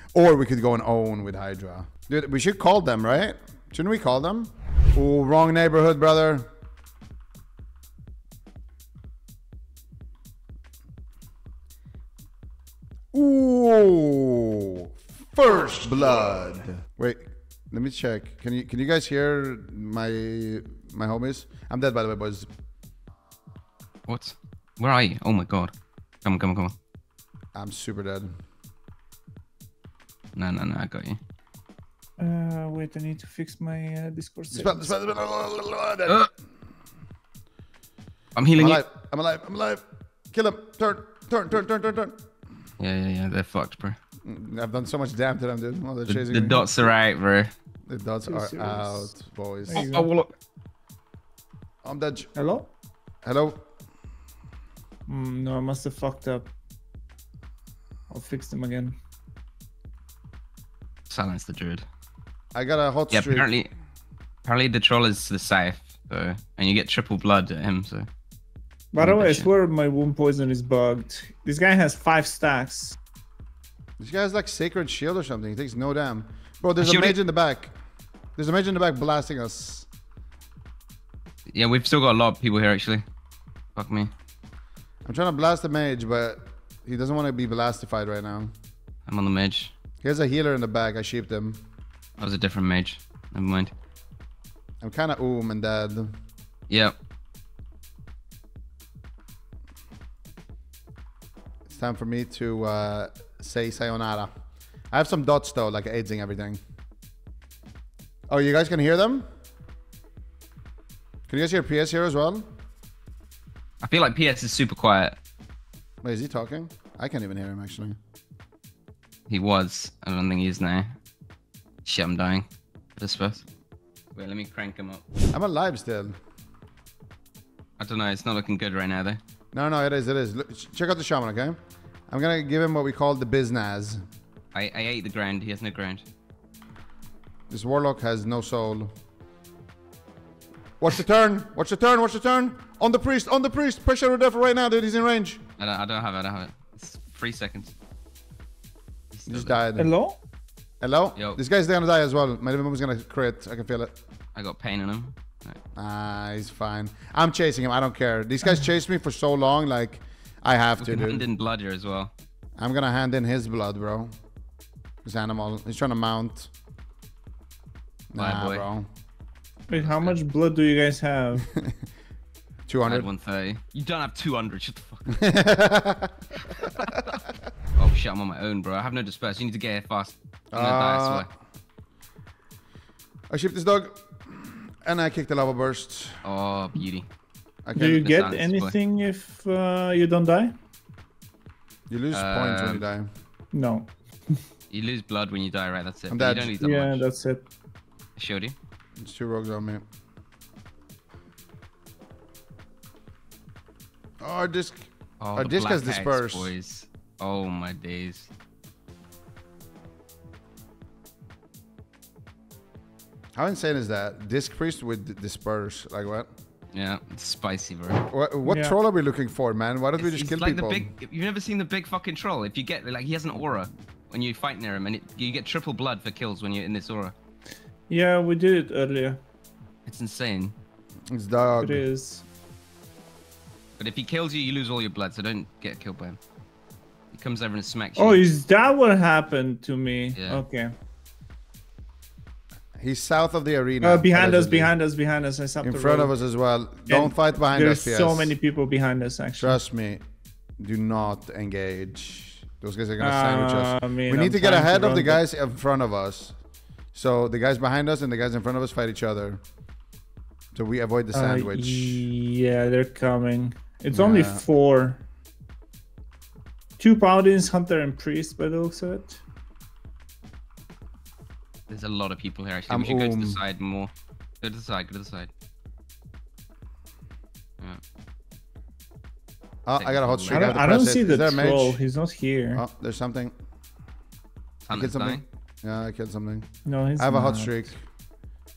or we could go and own with Hydra. Dude, we should call them, right? Shouldn't we call them? Oh, wrong neighborhood, brother. Ooh, first blood. Wait, let me check. Can you can you guys hear my my homies? I'm dead by the way, boys. What? Where are you? Oh my god. Come on, come on, come on. I'm super dead. No, no, no, I got you. Uh, wait, I need to fix my uh, Discord Spell- settings. spell- spell- dead. Uh, I'm healing I'm healing you. alive. I'm alive. I'm alive. Kill him. Turn. Turn. Turn. Turn. Turn. Turn. Yeah, yeah, yeah. They're fucked, bro. Mm, I've done so much damn to them, dude. Well, they're The, chasing the me. dots are out, bro. The dots Too are serious. out, boys. There you Oh, well, look. I'm dead. Hello? Hello. Mm, no, I must have fucked up. I'll fix them again. Silence the druid. I got a hot Yeah, streak. apparently, apparently the troll is to the safe, though, and you get triple blood at him. So By the way, I that swear my wound poison is bugged. This guy has five stacks. This guy's like sacred shield or something. He takes no damn. Bro, there's a Shield mage in the back. There's a mage in the back blasting us. Yeah, we've still got a lot of people here actually. Fuck me. I'm trying to blast the mage, but he doesn't want to be blastified right now. I'm on the mage. Here's a healer in the back. I sheeped him. That was a different mage. Never mind. I'm kind of oom and dead. Yep. It's time for me to uh, say sayonara. I have some dots though, like aidsing everything. Oh, you guys can hear them? Can you guys hear PS here as well? I feel like PS is super quiet. Wait, is he talking? I can't even hear him actually. He was. I don't think he is now. Shit, I'm dying. I suppose. Wait, let me crank him up. I'm alive still. I don't know. It's not looking good right now, though. No, no, it is, it is. Look, check out the shaman, okay? I'm gonna give him what we call the biznaz. I, I ate the ground. He has no ground. This warlock has no soul. Watch the turn. Watch the turn. Watch the turn. On the priest. On the priest. Pressure the devil right now, dude. He's in range. I don't, I don't have it. I don't have it. It's three seconds. He's He just there. died. Hello? Hello? Yo. This guy's gonna die as well. My mom's gonna crit. I can feel it. I got pain in him. Right. Ah, he's fine. I'm chasing him. I don't care. These guys chased me for so long. Like, I have We to, can hand in blood here as well. I'm gonna hand in his blood, bro. This animal. He's trying to mount. Bye, Nah, boy. bro. Wait, how much blood do you guys have? I had 200. 130. You don't have 200. Shut the fuck up. oh shit, I'm on my own, bro. I have no disperse. You need to get here fast. I'm gonna die, I Uh. I shipped this dog. And I kicked the lava burst. Oh, beauty. I Do you get silence, boy. anything if uh, you don't die? You lose points when you Um, die. No. You lose blood when you die, right? That's it. I'm But you dead. don't need that Yeah, much. that's it. I showed you. There's two rogues on me. Oh, our disc. Oh, Our disc has black dispersed. Boys. Oh my days. How insane is that? Disc priest with disperse. Like what? Yeah, it's spicy, bro. What, what Yeah. troll are we looking for, man? Why don't we just He's kill like people? the big. You've never seen the big fucking troll. If you get like, he has an aura when you fight near him, and it, you get triple blood for kills when you're in this aura. Yeah, we did it earlier. It's insane. It's dog. It is. But if he kills you, you lose all your blood. So don't get killed by him. He comes over and smacks you. Oh, is that what happened to me? Yeah. Okay. He's south of the arena. Uh, behind us, behind us, behind us. I stopped In front road. of us as well. Don't And fight behind There's us, PS. so many people behind us, actually. Trust me. Do not engage. Those guys are gonna sandwich Uh, us. I mean, we need I'm to get trying to ahead of run the the- guys in front of us. So the guys behind us and the guys in front of us fight each other. So we avoid the Uh, sandwich. yeah, they're coming. It's only four. Two paladins, hunter, and priest, by the looks of it. There's a lot of people here. Actually, I'm we should go to the side more. Go to the side. Go to the side. Yeah. oh, I got a hot I streak. I don't, have to I don't see it. the Is there mage? troll. He's not here. Oh, there's something. I Hunter's killed something. dying. Yeah, I killed something. No, he's I have a hot streak.